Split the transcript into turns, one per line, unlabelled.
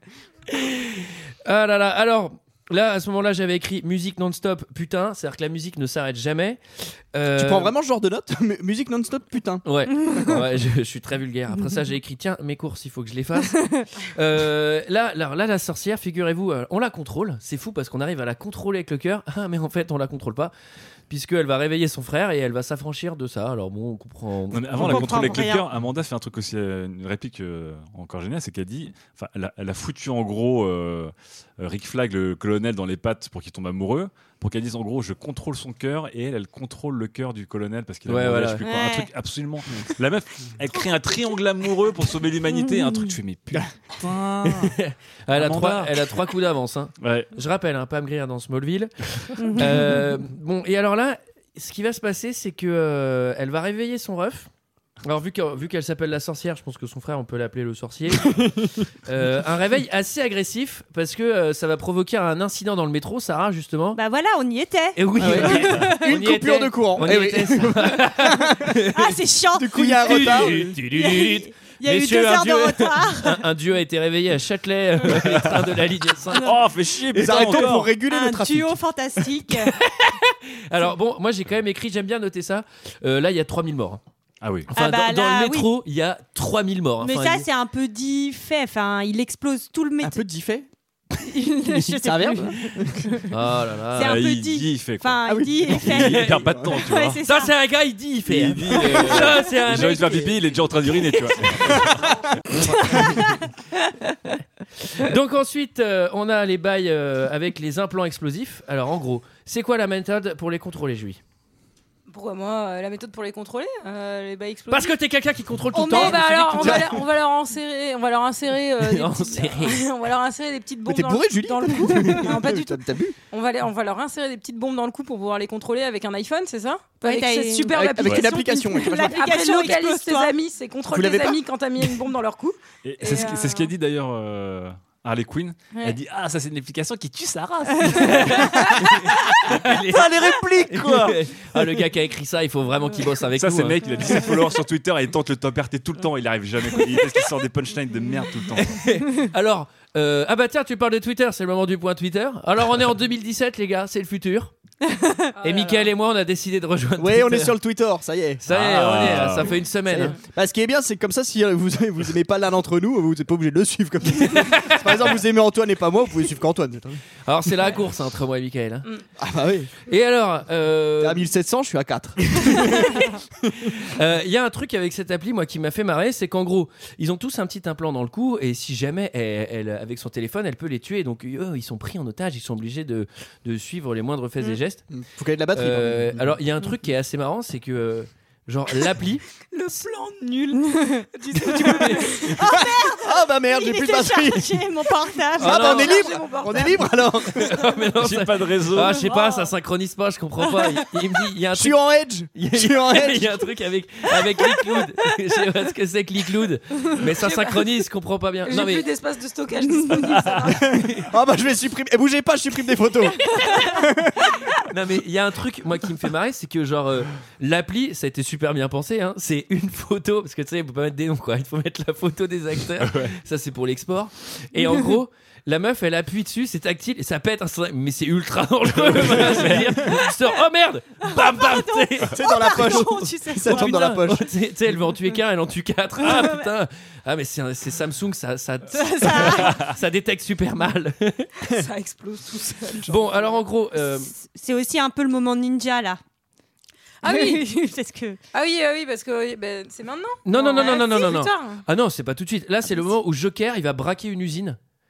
Ah là là, alors là, à ce moment-là, j'avais écrit musique non-stop, putain, c'est-à-dire que la musique ne s'arrête jamais. Euh,
Tu prends vraiment ce genre de notes Mu- Musique non-stop, putain.
Ouais, Ouais, je, je suis très vulgaire. Après ça, j'ai écrit tiens, mes courses, il faut que je les fasse. Euh, là, là, là, la sorcière, figurez-vous, euh, on la contrôle. C'est fou parce qu'on arrive à la contrôler avec le cœur, Ah, mais en fait, on la contrôle pas, puisqu'elle va réveiller son frère et elle va s'affranchir de ça. Alors bon, on comprend.
Non, mais avant,
On
la
comprend
contrôle avec le
rien.
cœur, Amanda fait un truc aussi, euh, une réplique euh, encore géniale, c'est qu'elle dit, enfin, elle, a- elle a foutu en gros euh, euh, Rick Flag, le colonel, dans les pattes pour qu'il tombe amoureux, pour qu'elle dise en gros, je contrôle son cœur, et elle, elle contrôle le cœur du colonel parce qu'il a
Ouais,
amoureux,
voilà.
je sais plus quoi, un
Ouais.
truc absolument. La meuf, elle crée un triangle amoureux pour sauver l'humanité, un truc, tu fais, mais putain.
Elle a
Amanda.
trois, elle a trois coups d'avance. Hein.
Ouais.
Je rappelle, hein, Pam Grier dans Smallville. Euh, bon, et alors là, ce qui va se passer, c'est que euh, elle va réveiller son ref. Alors vu que- vu qu'elle s'appelle la sorcière, je pense que son frère, on peut l'appeler le sorcier. Euh, un réveil assez agressif parce que euh, ça va provoquer un incident dans le métro, Sarah justement.
Bah voilà, on y était.
et oui,
Ah ouais.
on
Une
y
coupure
était.
de courant.
On y
Eh oui.
était, Sarah.
Ah, c'est chiant.
Du coup, il y a un
Ah
retard.
Il y a eu- il y a eu
Messieurs,
deux
un
heures de
dieu-
retard.
un, un dieu a été réveillé à Châtelet, euh, les trains de la ligne 5.
Oh, fais chier,
Les
putain,
arrêtons
encore.
pour réguler le
Un
trafic.
duo fantastique.
Alors bon, moi j'ai quand même écrit, j'aime bien noter ça. Euh, là, il y a 3000 morts.
Ah oui.
Enfin,
Ah bah
dans, dans
là,
le métro, il y a 3000 morts. hein.
Mais
Enfin,
ça,
il-
c'est un peu dit fait. Enfin, il explose tout le
Un
métier.
peu de diffet.
Je sais
C'est un
plus.
verbe
Oh là là.
C'est un
Ah,
peu
il
dit.
il fait quoi.
Enfin,
Ah oui.
il dit et fait.
Il perd pas de temps, tu vois.
Ouais, c'est
Ça,
ça.
c'est un gars, il dit, il fait. hein.
Il dit, euh,
Ça, c'est un
j'ai envie
mec
de faire
qui-
pipi, il est déjà en train d'uriner, tu vois.
Donc ensuite, euh, on a les bails euh, avec les implants explosifs. Alors en gros, c'est quoi la méthode pour les contrôler, Julie
Pourquoi moi euh, La méthode pour les contrôler euh, Les bas explosifs
Parce que t'es quelqu'un qui contrôle
Oh,
tout
On
le temps.
met, bah
je me suis dit,
alors, on,
tout
va
à-
leur, on va leur insérer, on va leur insérer, euh, des
Insérer.
petites, on va leur insérer des petites
Mais
bombes
t'es
dans,
bourré,
le,
Julie
dans le cou. non, pas du tout.
T'as- T'as bu
On va, les- on va leur insérer des petites bombes dans le cou pour pouvoir les contrôler avec un iPhone, c'est ça
Ouais,
Avec
t'as
cette
une-
superbe
Avec- avec une application, ouais.
Après,
L'application
localise
explose
tes
toi.
amis, c'est
Vous
contrôle
l'avez
tes
pas
amis quand t'as mis une bombe dans leur cou.
Et
Et
c'est ce,
euh,
qui- c'est ce qu'a dit d'ailleurs euh, Harley Quinn.
Ouais.
Elle dit Ah, ça c'est une application qui tue Sarah.
Ah, les répliques, quoi
Ah, le gars qui a écrit ça, il faut vraiment qu'il bosse avec
ça,
nous.
c'est
hein.
le mec, il a 17 followers sur Twitter et il tente le top RT tout le temps. Il arrive jamais. quoi. Il, parce qu'il sort des punchlines de merde tout le temps.
Alors, euh, ah bah tiens, tu parles de Twitter, c'est le moment du point Twitter. Alors on est en 2017, les gars, c'est le futur. Et Michael et moi, on a décidé de rejoindre.
Ouais, on
Twitter.
est sur le Twitter, ça y est.
Ça y est,
Ah.
on est, là, ça fait une semaine. hein.
Bah, ce qui est bien, c'est que comme ça, si euh, vous, vous aimez pas l'un d'entre nous, vous n'êtes pas obligé de le suivre comme ça. Si, Par exemple, vous aimez Antoine et pas moi, vous pouvez suivre qu'Antoine.
Alors c'est la course hein, entre moi et Michael. hein.
Ah bah oui.
Et alors, euh,
T'es à 1700, je suis à 4.
Euh, Il y a un truc avec cette appli, moi, qui m'a fait marrer, c'est qu'en gros, ils ont tous un petit implant dans le cou, et si jamais, elle, elle- avec son téléphone, elle peut les tuer. Donc, eux, ils sont pris en otage, ils sont obligés de, de suivre les moindres faits et gestes.
Faut qu'elle ait de la batterie. hein.
Euh,
pardon.
alors, il y a un truc qui est assez marrant, c'est que, euh, genre, l'appli,
Le plan nul.
Ah bah merde, j'ai
Il
plus
était
de batterie.
chargé, mon portable.
Ah bah on est
J'ai
libre
mon
On
portable.
est libre alors
mais non,
J'ai
ça-
pas de réseau.
Ah, je sais pas, ça synchronise pas, je comprends pas. Il, il me dit, il y a un
Je
truc.
suis en edge Je suis en
Il
edge
y a un truc avec, avec l'iCloud. Je sais pas ce que c'est que l'iCloud, mais ça synchronise, je comprends pas bien.
J'ai
Non, mais
plus d'espace de stockage disponible. ça va.
Ah bah je vais supprimer. Et bougez pas, je supprime des photos.
Non mais il y a un truc moi qui me fait marrer c'est que genre euh, l'appli ça a été super bien pensé hein, c'est une photo parce que tu sais il faut pas mettre des noms quoi il faut mettre la photo des acteurs ça c'est pour l'export et en gros la meuf elle appuie dessus c'est tactile et ça pète instantanément. mais c'est ultra dangereux voilà, je veux dire tu sors oh merde bam bam tu sais.
C'est dans la poche.
Non, tu sais
Ça
Oh,
tombe dans la
putain.
poche.
Oh, tu sais tu sais, elle veut en tuer qu'un elle en tue quatre ah putain ah mais c'est un- c'est Samsung ça ça, ça détecte super mal
ça explose tout seul. genre.
bon alors en gros euh,
C'est aussi un peu le moment ninja là.
Ah oui.
parce que
Ah oui, ah oui, parce que euh, ben, c'est maintenant.
non non non non non
Ah, si,
non non
plus
non
tard.
ah non c'est pas tout de suite là c'est le moment où Joker il va braquer une usine